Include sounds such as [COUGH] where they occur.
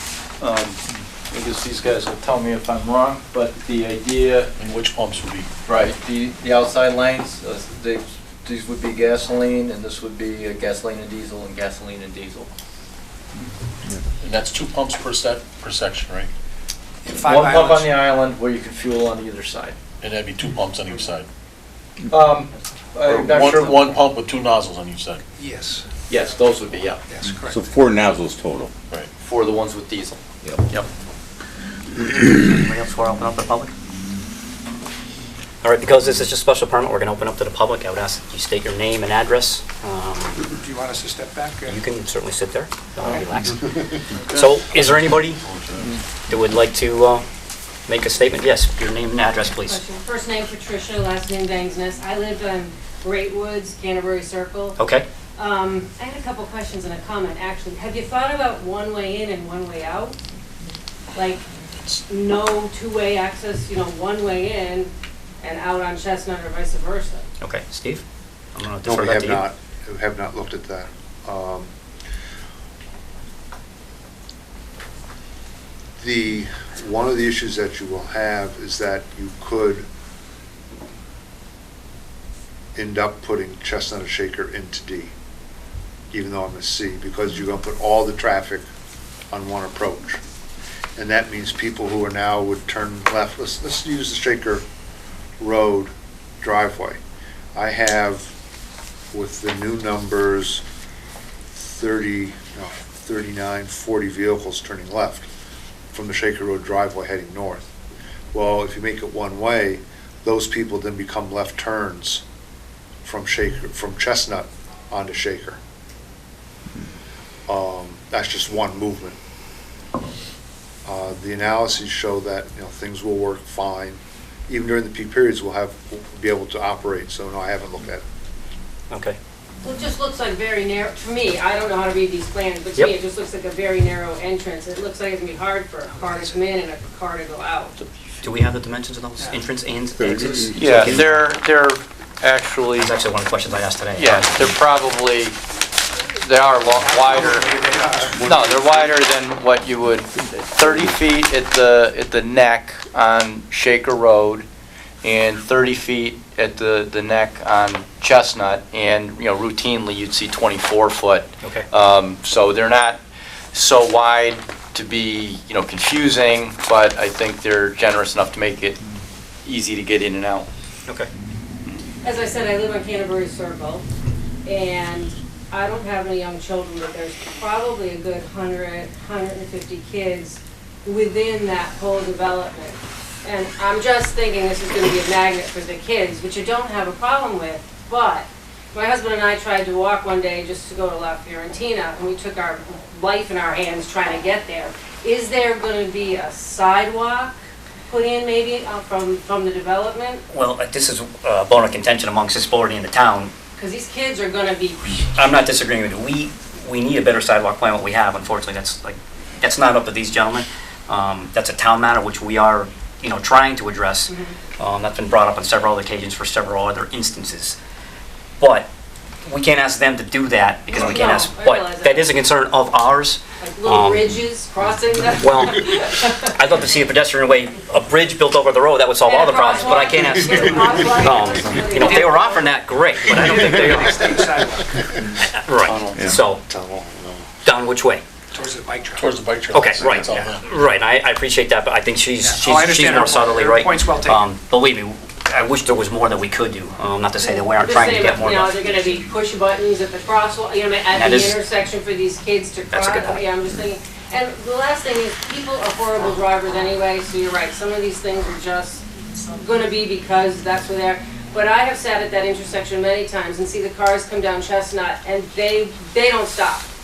Um, I guess these guys will tell me if I'm wrong, but the idea, And which pumps would be, right, the, the outside lanes, uh, they, these would be gasoline, and this would be uh, gasoline and diesel, and gasoline and diesel. and that's two pumps per set, per section, right? Five One pump on islands. the island where you can fuel on either side. And that'd be two pumps on each side. Um, Or I'm not One, sure. one pump with two nozzles on each side, Yes, Yes, those would be, yeah, that's correct. Mm. So four nozzles total. right? for the ones with diesel. Anybody else want to open up to the public? All right, because this is just special permit, we're going to open up to the public. I would ask that you state your name and address. Um, Do you want us to step back? uh, You can certainly sit there, Uh, [LAUGHS] relax. So is there anybody that would like to uh, make a statement? Yes, your name and address, please. Question. First name Patricia, last name Bangsness. I live on Great Woods, Canterbury Circle. Okay, Um, I had a couple questions and a comment, actually. Have you thought about one way in and one way out? Like, no two-way access, you know, one way in and out on Chestnut or vice versa? okay, Steve? I'm going No, to defer we that have to you. not, we have not looked at that. Um, The, one of the issues that you will have is that you could end up putting Chestnut and Shaker into D, even though I'm a C, because you're gonna put all the traffic on one approach. And that means people who are now would turn left, let's, let's use the Shaker Road driveway. I have with the new numbers, 30, no, 39, 40 vehicles turning left from the Shaker Road driveway heading north. Well, if you make it one way, those people then become left turns from Shaker, from Chestnut onto Shaker. Um, That's just one movement. Uh, The analyses show that, you know, things will work fine. Even during the peak periods, we'll have, we'll be able to operate, so no, I haven't looked at it. Okay, Well, it just looks like very narrow, to me, I don't know how to read these plans, but to Yep. me, it just looks like a very narrow entrance. It looks like it's gonna be hard for a car to come in and a car to go out. do we have the dimensions of those entrance and exits? Yeah, Can- they're, they're actually, That's actually one of the questions I asked today. yeah, they're probably, they are lo- wider, no, they're wider than what you would, 30 feet at the, at the neck on Shaker Road, and 30 feet at the, the neck on Chestnut, and, you know, routinely, you'd see um, 24-foot. Okay. So they're not so wide to be, you know, confusing, but I think they're generous enough to make it easy to get in and out. Okay, as I said, I live on Canterbury Circle, and I don't have any young children, but there's probably a good 100, 150 kids within that whole development. And I'm just thinking this is going to be a magnet for the kids, which I don't have a problem with, but my husband and I tried to walk one day just to go to La Fiorentina, and we took our life in our hands trying to get there. Is there going to be a sidewalk put in maybe uh, from, from the development? well, uh, this is a bone of contention amongst this board and the town. Because these kids are gonna be, I'm not disagreeing with you. We, we need a better sidewalk plan, what we have, unfortunately, that's like, that's not up to these gentlemen. Um, that's a town matter which we are, you know, trying to address. Mm-hmm. Um, that's been brought up on several other occasions for several other instances. But we can't ask them to do that because we can't No, ask, I realize but that. that is a concern of ours. like, Um, little ridges crossing the. Well, I'd love to see a pedestrian way, a bridge built over the road, that would solve all the problems, but I can't ask And a them. crosswalk. Um, You know, if they were offering that, great, but I don't think they're [LAUGHS] gonna, State sidewalk right, so, Tunnel, no. down which way? towards the bike trail. Towards the bike trail. Okay, that's- right, that's all that. right, I, I appreciate that, but I think she's, Yeah. Oh, I she's, she's understand more her point. subtly Her right. point's well taken. Um, Believe me, I wish there was more that we could do, um, not to say that we aren't trying to get more You know, done. they're gonna be push buttons at the crosswalk, you know, That at the is- intersection for these kids to cross. That's a good point. Yeah, I'm just thinking, and the last thing is, people are horrible drivers anyway, so you're right, some of these things are just gonna be because that's where they're. But I have sat at that intersection many times and see the cars come down Chestnut, and they, they don't stop.